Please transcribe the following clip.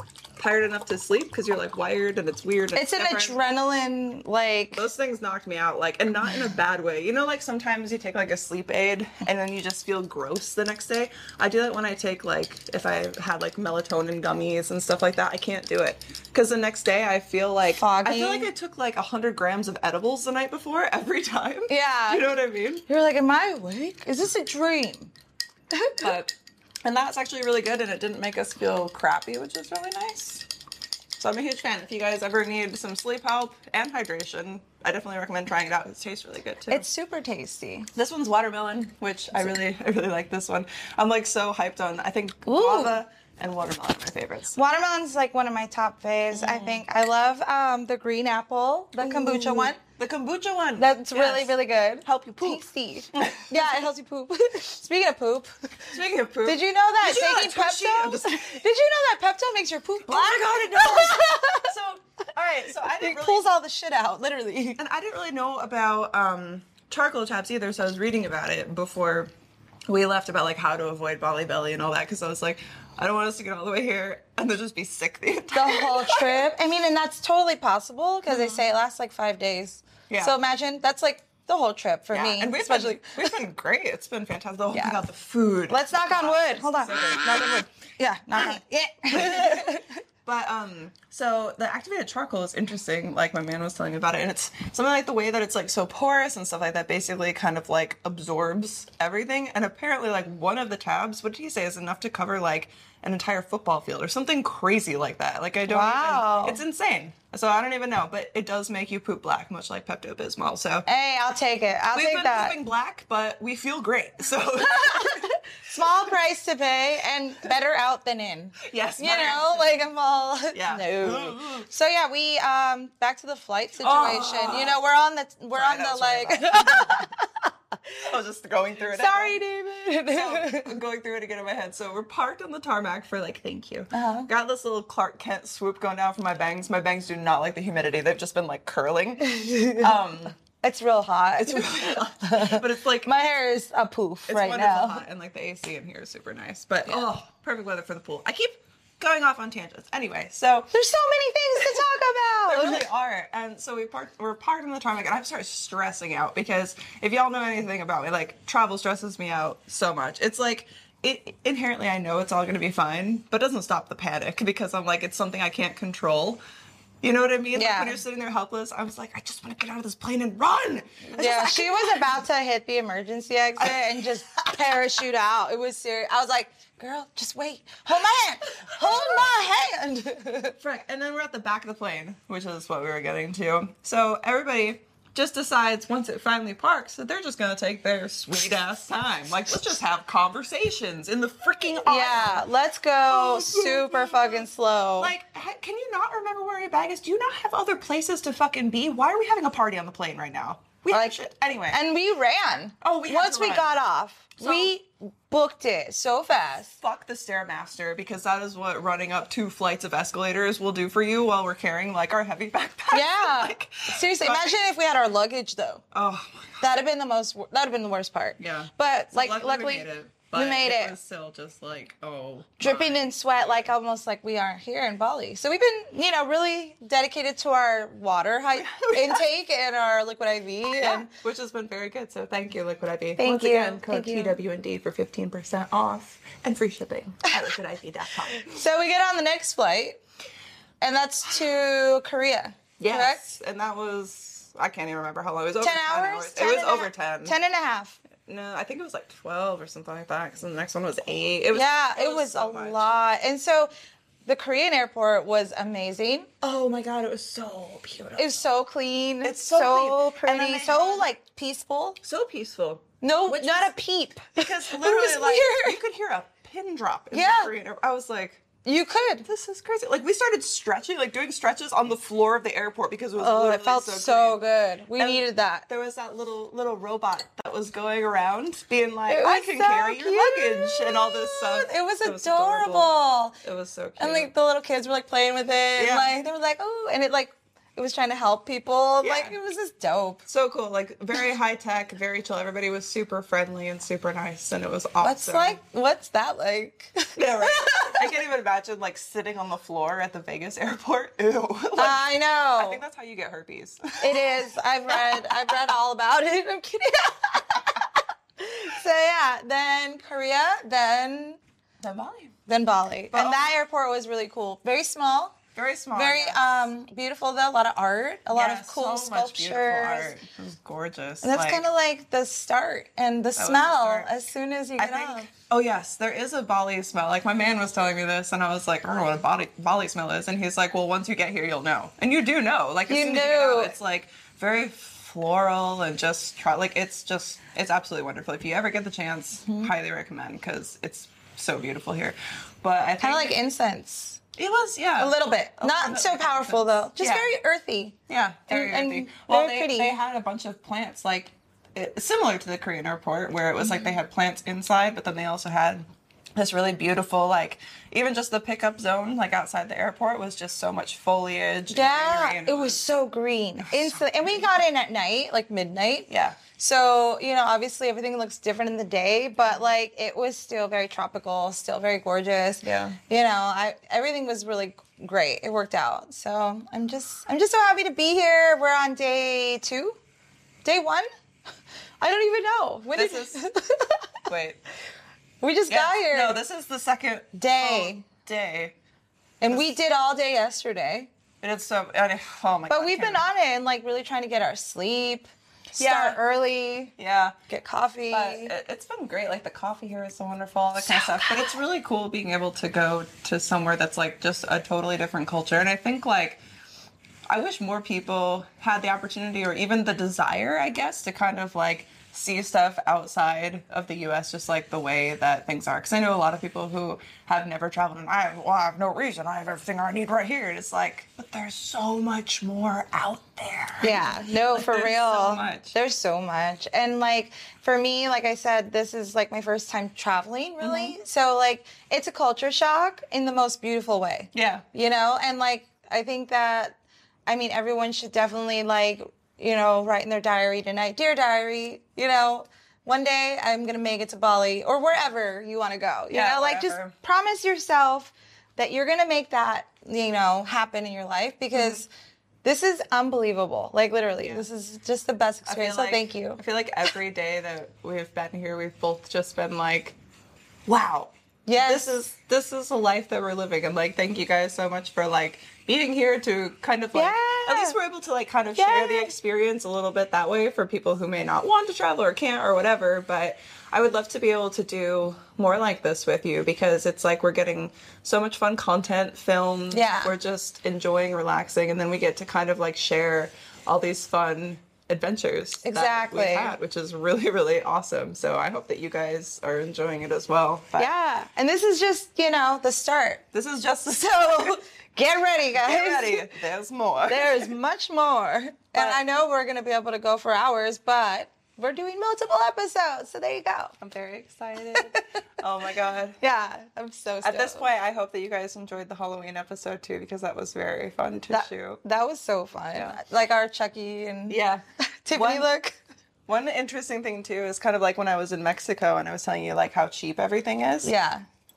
tired enough to sleep because you're like wired and it's weird. and It's an different adrenaline like those things knocked me out like and not in a bad way you know like sometimes you take like a sleep aid and then you just feel gross the next day i do that when i take like if i had like melatonin gummies and stuff like that i can't do it because the next day i feel like i Foggy. feel like i took like 100 grams of edibles the night before every time Yeah. you know what i mean You're like, am I awake? Is this a dream? but and that's actually really good and it didn't make us feel crappy which is really nice so i'm a huge fan if you guys ever need some sleep help and hydration i definitely recommend trying it out it tastes really good too It's super tasty. This one's watermelon, which I really, I really like this one. I'm like so hyped on. I think Ooh. guava and watermelon are my favorites. Watermelon's like one of my top faves. Mm. I think I love um, the green apple, the kombucha one. The kombucha one. That's Yes. really really good. Help you poop. Tasty. yeah, it helps you poop. Speaking of poop, Speaking of poop, did you know that Did you know taking that Tushy- I'm Pepto? just- Did you know that Pepto makes your poop black? Oh my god, no! so, all right, so I It didn't really pulls all the shit out, literally. and I didn't really know about um, charcoal tabs either, so I was reading about it before we left about like how to avoid Bali belly and all that because I was like, I don't want us to get all the way here and then just be sick the the entire whole trip. I mean, and that's totally possible because they say it lasts like five days. Mm-hmm. Yeah. So imagine that's like the whole trip for Yeah, me, and we've especially. been, we've been great. It's been fantastic. Oh Yeah. my god, the food. Let's knock on wood. Hold on. So good. Knock on wood. Yeah, knock on. Yeah. But um, so the activated charcoal is interesting. Like my man was telling me about it, and it's something like the way that it's like so porous and stuff like that. Basically, kind of like absorbs everything. And apparently, like one of the tabs, what did he say, is enough to cover like an entire football field or something crazy like that. Like I don't. Wow. Even, it's insane. So I don't even know, but it does make you poop black, much like Pepto Bismol. So Hey, I'll take it. I'll we've take been that. pooping black, but we feel great. So Small price to pay and better out than in. yes, You my- know, like I'm all Yeah. no. So yeah, we um back to the flight situation. You know, we're on the we're Oh. on Sorry, that the was really like I was just going through it. Sorry, David. So, Oh, I'm going through it again in my head. So we're parked on the tarmac for like, thank you. Uh-huh. Got this little Clark Kent swoop going down for my bangs. My bangs do not like the humidity. They've just been like curling. Um, It's real hot. but it's like My hair is a poof it's right wonderful now. hot, and like the AC in here is super nice. But oh, perfect weather for the pool. I keep going off on tangents. Anyway, so There's so many things to talk about. They really are. And so we parked, we're parked in the tarmac, and I've started stressing out because if y'all know anything about me, like travel stresses me out so much. It's like it inherently I know it's all going to be fine, but it doesn't stop the panic because I'm like it's something I can't control. You know what I mean? Like Yeah. when you're sitting there helpless, I was like, I just want to get out of this plane and run. I Yeah, just- she was about to hit the emergency exit and just parachute out. It was serious. I was like, girl, just wait. Hold my hand. Hold my hand. Frick. And then we're at the back of the plane, which is what we were getting to. So everybody just decides once it finally parks that they're just gonna take their sweet ass time. Like, let's just have conversations in the freaking aisle. Yeah, let's go super fucking slow. Oh, Like, heck, can you not remember where your bag is? Do you not have other places to fucking be? Why are we having a party on the plane right now? We Like- like, shit. Anyway. and we ran. Oh, we had once to we run. got off, we booked it so fast. fuck the stairmaster because that is what running up two flights of escalators will do for you while we're carrying like our heavy backpacks. Yeah. Like, Seriously, imagine if we had our luggage though. oh my That'd have been the most. That'd have been the worst part. Yeah. But like, Luckily, luckily, we made it. we But made it. was still just like, oh, dripping in sweat, like almost like we are here in Bali. So we've been, you know, really dedicated to our water hy- intake and our liquid IV. yeah, And which has been very good. So thank you, Liquid IV. Thank Once you. again, code Thank you. TWND for fifteen percent off and free shipping at liquidiv.com. so we get on the next flight, and that's to Korea. yes, and that was I can't even remember how long it was. Over Correct? 10 hours? It was and a over half- ten. 10 and a half. No, I think it was like twelve or something like that. Because the next one was eight. It was, Yeah, it, was, so a much. lot. And so the Korean airport was amazing. Oh my god, it was so beautiful. It was so clean. It's so clean. And then pretty. they So had- like peaceful. so peaceful. No, Which not was- a peep. Because It was literally, like weird. you could hear a pin drop in Yeah. the Korean. air- I was like. You could. this is crazy. Like we started stretching, like doing stretches on the floor of the airport because it was. Oh, it literally felt so, so, clean. good. We And needed that. There was that little little robot that was going around, being like, It "I was can so carry your luggage" cute. and all this stuff. It was adorable. It was so cute. And like the little kids were like playing with it. And, Yeah. like they were like, oh, and it like it was trying to help people. Yeah. Like it was just dope. so cool, like very high tech, very chill. Everybody was super friendly and super nice, and it was awesome. What's like what's that like? Yeah, right? I can't even imagine like sitting on the floor at the Vegas airport. Ew. Like, I know. I think that's how you get herpes. it is. I've read I've read all about it. I'm kidding. so yeah, then Korea, then the volume. then Bali. But- and that airport was really cool. Very small. Very small. Very yeah. um beautiful though, a lot of art, a lot Oh, Yeah, of cool so much sculptures. beautiful art. It was gorgeous. And that's like- kind of like the start and the the smell start. as soon as you I get off. think. Oh yes, there is a Bali smell. Like my man was telling me this, and I was like, I don't know what a Bali, Bali smell is, and he's like, Well, once you get here, you'll know, and you do know. Like as You soon as you get knew. out, it's like very floral and just try. Like it's just it's absolutely wonderful. If you ever get the chance, Mm-hmm. highly recommend because it's so beautiful here. But I think Kind of like incense, it was yeah a little bit. little Not bit so like powerful though. incense. Just Yeah. very earthy. Yeah, very and earthy. Well, very they, pretty. they had a bunch of plants, like it, similar to the Korean airport, where it was like they Mm-hmm. had plants inside, but then they also had this really beautiful, like even just the pickup zone, like outside the airport, was just so much foliage. and greenery, Yeah, and it was so green. Instant. And we got in at night, like midnight. Yeah. So, you know, obviously everything looks different in the day, but like it was still very tropical, still very gorgeous. Yeah. You know, I everything was really great. It worked out. So, I'm just I'm just so happy to be here. We're on day 2. Day 1? I don't even know. When This did- is- Wait, We just yeah, Oh. got here. No, this is the second Day. full day And we did all day yesterday. And it's so, and, oh my God. But we've been on it and like really trying to get our sleep, Yeah. start early, Yeah. get coffee. But it- it's been great. Like the coffee here is so wonderful, all that kind of stuff. But it's really cool being able to go to somewhere that's like just a totally different culture. And I think like I wish more people had the opportunity or even the desire, I guess, to kind of like see stuff outside of the U.S. just like the way that things are. Because I know a lot of people who have never traveled and I have, well, I have no reason. I have everything I need right here. And it's like, but there's so much more out there. Yeah, no, for there's real. so much. There's so much. And like for me, like I said, this is like my first time traveling really. Mm-hmm. So like it's a culture shock in the most beautiful way. Yeah. You know, and like I think that I mean everyone should definitely like, you know, write in their diary tonight, dear diary, you know, one day I'm gonna make it to Bali or wherever you wanna go. You Yeah, know, like just wherever. promise yourself that you're gonna make that, you know, happen in your life because Mm-hmm. this is unbelievable. Like literally, this is just the best I feel experience. So like- thank you. I feel like every day that we've been here, we've both just been like, wow. Yes. This is this is the life that we're living, and like, thank you guys so much for like being here to kind of like Yeah. at least we're able to like kind of Yeah. share the experience a little bit that way for people who may not want to travel or can't or whatever. But I would love to be able to do more like this with you because it's like we're getting so much fun content filmed. Yeah. we're just enjoying, relaxing, and then we get to kind of like share all these fun adventures that we've Exactly. had, which is really really awesome. So I hope that you guys are enjoying it as well. But yeah. And this is just, you know, the start. this is just the So get ready, guys. Get ready. There's more. There's much more. and I know we're going to be able to go for hours, but we're doing multiple episodes. So there you go. I'm very excited. oh my god. Yeah. I'm so At this stoked. point, I hope that you guys enjoyed the Halloween episode too because that was very fun to that, shoot. that was so fun. Like our Chucky and Yeah. Tiffany One- look. One interesting thing too is kind of like when I was in Mexico and I was telling you like how cheap everything is. Yeah.